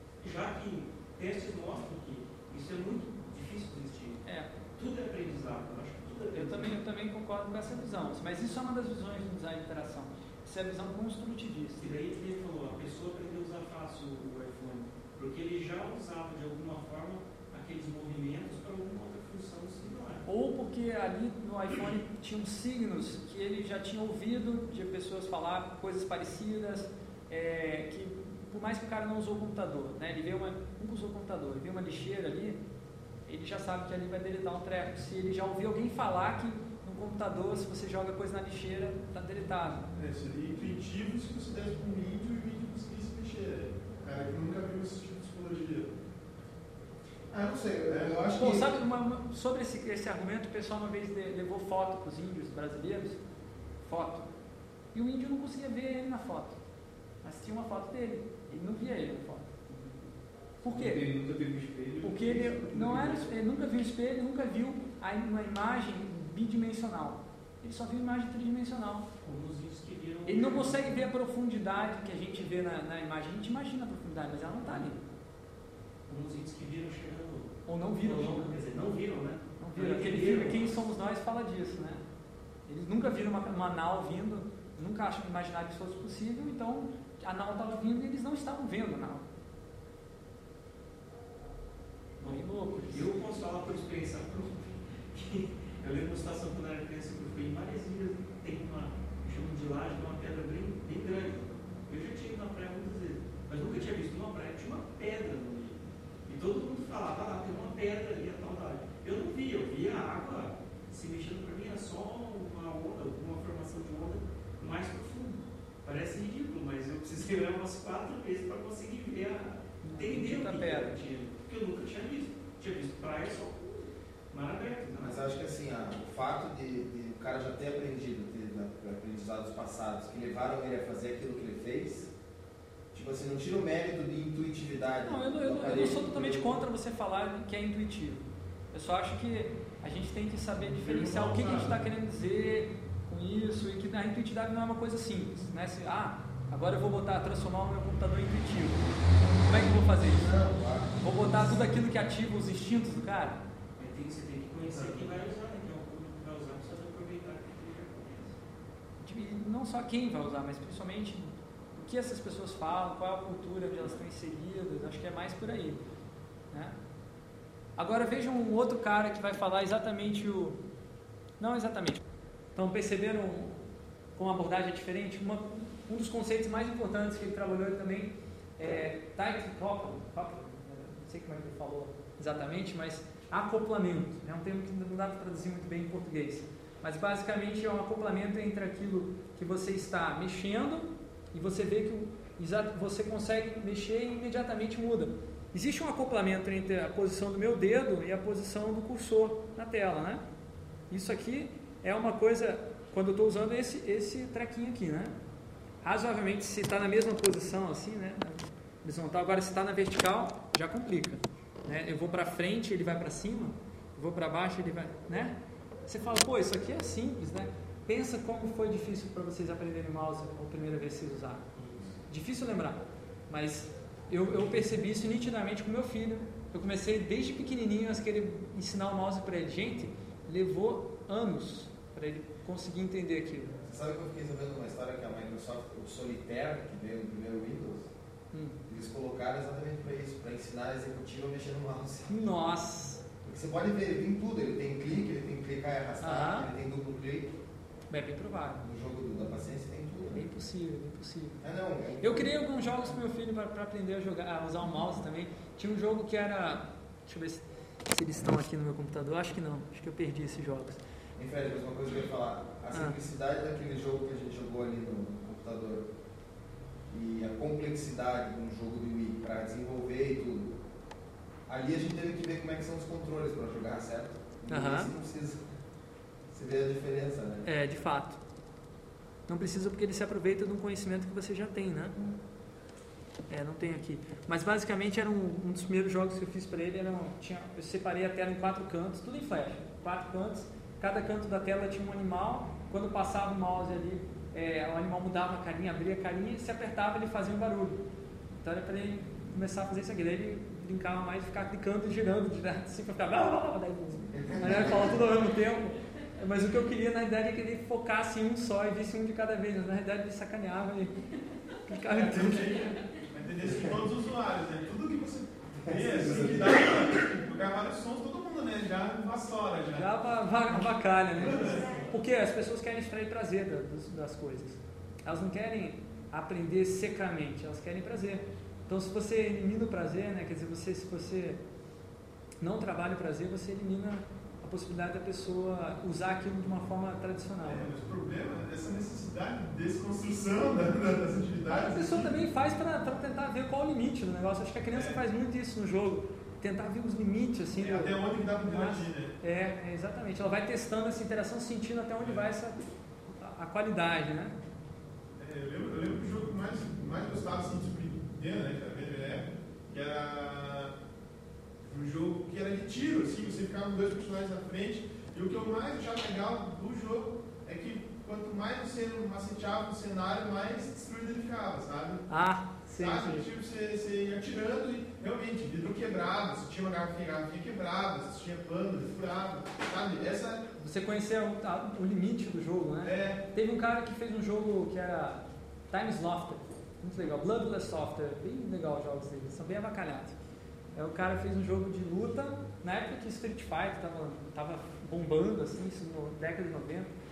já que testes mostram que isso é muito difícil de existir. É. Tudo é aprendizado, eu acho que tudo é Eu aprendizado. também, eu também concordo com essa visão, mas isso é uma das visões do design de interação. Isso é a visão construtivista. E daí ele falou, a pessoa aprendeu a usar fácil porque ele já usava de alguma forma aqueles movimentos para alguma outra função similar. Ou porque ali no iPhone tinham signos que ele já tinha ouvido de pessoas falar coisas parecidas, é, que por mais que o cara não usou o computador, né, ele vê uma, nunca usou o computador, ele vê uma lixeira ali, ele já sabe que ali vai deletar um treco. Se ele já ouviu alguém falar que no computador, se você joga coisa na lixeira, está deletado. É, seria intuitivo se você desse um vídeo e o vídeo conseguisse mexer. O cara que nunca viu esse tipo de psicologia. Ah, não sei, eu, acho Bom, que. sabe, uma- sobre esse, esse argumento, o pessoal uma vez le- levou foto para os índios brasileiros, foto, e o índio não conseguia ver ele na foto, mas tinha uma foto dele, ele não via ele na foto. Por quê? Ele nunca teve um espelho. Porque ele não era, ele nunca viu espelho, nunca viu uma imagem bidimensional. Ele só viu imagem tridimensional. Como os índios que viram. Ele não consegue ver a profundidade que a gente vê na, na imagem. A gente imagina a profundidade, mas ela não está ali. Os índios que viram chegando. Ou não viram Ou não. Quer dizer, não viram, né? Não viram. Filme Quem Somos Nós fala disso, né? Eles nunca viram uma, uma nau vindo, nunca acham imaginaram que isso fosse possível, então a nau estava vindo e eles não estavam vendo a nau. Bem louco. Eu posso falar por experiência própria que eu lembro uma situação quando eu era criança que eu fui em várias ilhas tem uma, chama de laje, uma pedra bem, bem grande. Eu já tinha ido na praia muitas vezes, mas nunca tinha visto uma praia, tinha uma pedra no mundo falava, ah, lá, tem uma pedra ali, a tal da área. Eu não via, eu via a água se mexendo para mim, era só uma onda, uma formação de onda mais profunda. Parece ridículo, mas eu precisei olhar umas quatro vezes para conseguir ver a. entender o que pedra. que tinha. Porque eu nunca tinha visto. Tinha visto praia só com mar aberto. né? Mas acho que assim, a- o fato de, de o cara já ter aprendido, ter aprendizados passados que levaram ele a fazer aquilo que ele fez, tipo assim, não tira o mérito de intuitividade. Não, eu, não- eu, não- eu não aparelho, sou totalmente contra você falar que é intuitivo. Eu só acho que a gente tem que saber diferenciar o que, que a gente está querendo dizer com isso e que a intuitividade não é uma coisa simples. Né? Se, ah, agora eu vou botar, transformar o meu computador em intuitivo. Como é que eu vou fazer isso? Não, claro. Vou botar tudo aquilo que ativa os instintos do cara? Tem, você tem que conhecer quem vai usar, né? Que é o público que vai usar aproveitar já conhece. Não só quem vai usar, mas principalmente que essas pessoas falam, qual é a cultura onde elas estão inseridas. Acho que é mais por aí. Né? Agora vejam um outro cara que vai falar exatamente o. Não exatamente. Então perceberam como a abordagem é diferente? Uma- Um dos conceitos mais importantes que ele trabalhou também é tight couple, couple, não sei como é que ele falou exatamente, mas acoplamento. É um termo que não dá para traduzir muito bem em português. Mas basicamente é um acoplamento entre aquilo que você está mexendo e você vê que você consegue mexer e imediatamente muda. Existe um acoplamento entre a posição do meu dedo e a posição do cursor na tela, né? Isso aqui é uma coisa, quando eu estou usando esse, esse trequinho aqui, né? Razoavelmente, se está na mesma posição, assim, né? Horizontal, agora se está na vertical, já complica. Né? Eu vou para frente, ele vai para cima, eu vou para baixo, ele vai, né? Você fala, pô, isso aqui é simples, né? Pensa como foi difícil para vocês aprenderem mouse a primeira vez que vocês usaram. Difícil lembrar, mas eu, eu percebi isso nitidamente com meu filho. Eu comecei desde pequenininho a querer ensinar o mouse para ele. Gente, levou anos para ele conseguir entender aquilo. Você sabe que eu fiquei sabendo uma história que a Microsoft, o Solitaire, que veio no primeiro Windows, Hum. eles colocaram exatamente para isso, para ensinar a executiva a mexer no mouse. Nossa! Porque você pode ver, ele tem tudo, ele tem clique, ele tem clicar e arrastar, Aham. ele tem duplo clique. É bem provável. No jogo do- da paciência tem tudo. É bem possível, bem possível. É, não, é- Eu criei alguns jogos para meu filho para aprender a jogar, a usar o mouse também. Tinha um jogo que era, deixa eu ver se, se eles estão aqui no meu computador. Acho que não. Acho que eu perdi esses jogos. Mas uma coisa que eu ia falar, a Ah. simplicidade daquele jogo que a gente jogou ali no computador e a complexidade de um jogo de Wii para desenvolver e tudo, ali a gente teve que ver como é que são os controles para jogar, certo? E Aham. esse não precisa. Você vê a diferença, né? É, de fato. Não precisa porque ele se aproveita de um conhecimento que você já tem, né? É, não tem aqui. Mas basicamente era um, um dos primeiros jogos que eu fiz para ele. Era um, tinha, eu separei a tela em quatro cantos, tudo em flash. Quatro cantos. Cada canto da tela tinha um animal. Quando passava o mouse ali, é, o animal mudava a carinha, abria a carinha e se apertava ele fazia um barulho. Então era para ele começar a fazer isso aqui. Daí ele brincava mais de ficar clicando e girando direto assim para ficar. Daí, Aí ele falava tudo ao mesmo tempo. Mas o que eu queria na verdade é que ele focasse em um só e visse um de cada vez. Mas na verdade ele sacaneava e clicava em tudo. A tendência de todos os usuários, né? Tudo que você vê, assim, que dá pra jogar vários sons, todo mundo, né? Já vassoura, já. Já va- va- avacalha, né? Porque as pessoas querem extrair prazer da- das, das coisas. Elas não querem aprender secamente, elas querem prazer. Então, se você elimina o prazer, né? Quer dizer, você, se você não trabalha o prazer, você elimina possibilidade da pessoa usar aquilo de uma forma tradicional. É, mas o problema é essa necessidade de desconstrução da- da- das A atividades. pessoa também faz para tentar ver qual é o limite do negócio. Acho que a criança faz muito isso no jogo. Tentar ver os limites, assim. É, do- até onde dá pra interagir, né? É, é, exatamente. Ela vai testando essa interação, sentindo até onde vai essa, a, a qualidade, né? É, eu, lembro, eu lembro que o jogo que mais, mais gostava assim, de surpreender, né? Era que era um jogo que era de tiro, assim, você ficava com dois personagens na frente. E o que eu mais achava legal do jogo é que quanto mais você maceteava o cenário, mais destruído ele ficava, sabe? Ah, sim, Sabe? sim. Tipo, você, você ia atirando e realmente, vidro quebrado, se tinha uma garrafinha, garrafinha quebrada, se tinha pano, furava, sabe? Essa Você conhecer o, a- o limite do jogo, né? É. Teve um cara que fez um jogo que era Time Slaughter, muito legal, Bloodless Software, bem legal os jogos dele, são bem avacalhados. O cara fez um jogo de luta, na época que Street Fighter tava, tava bombando, assim, isso na década de 90,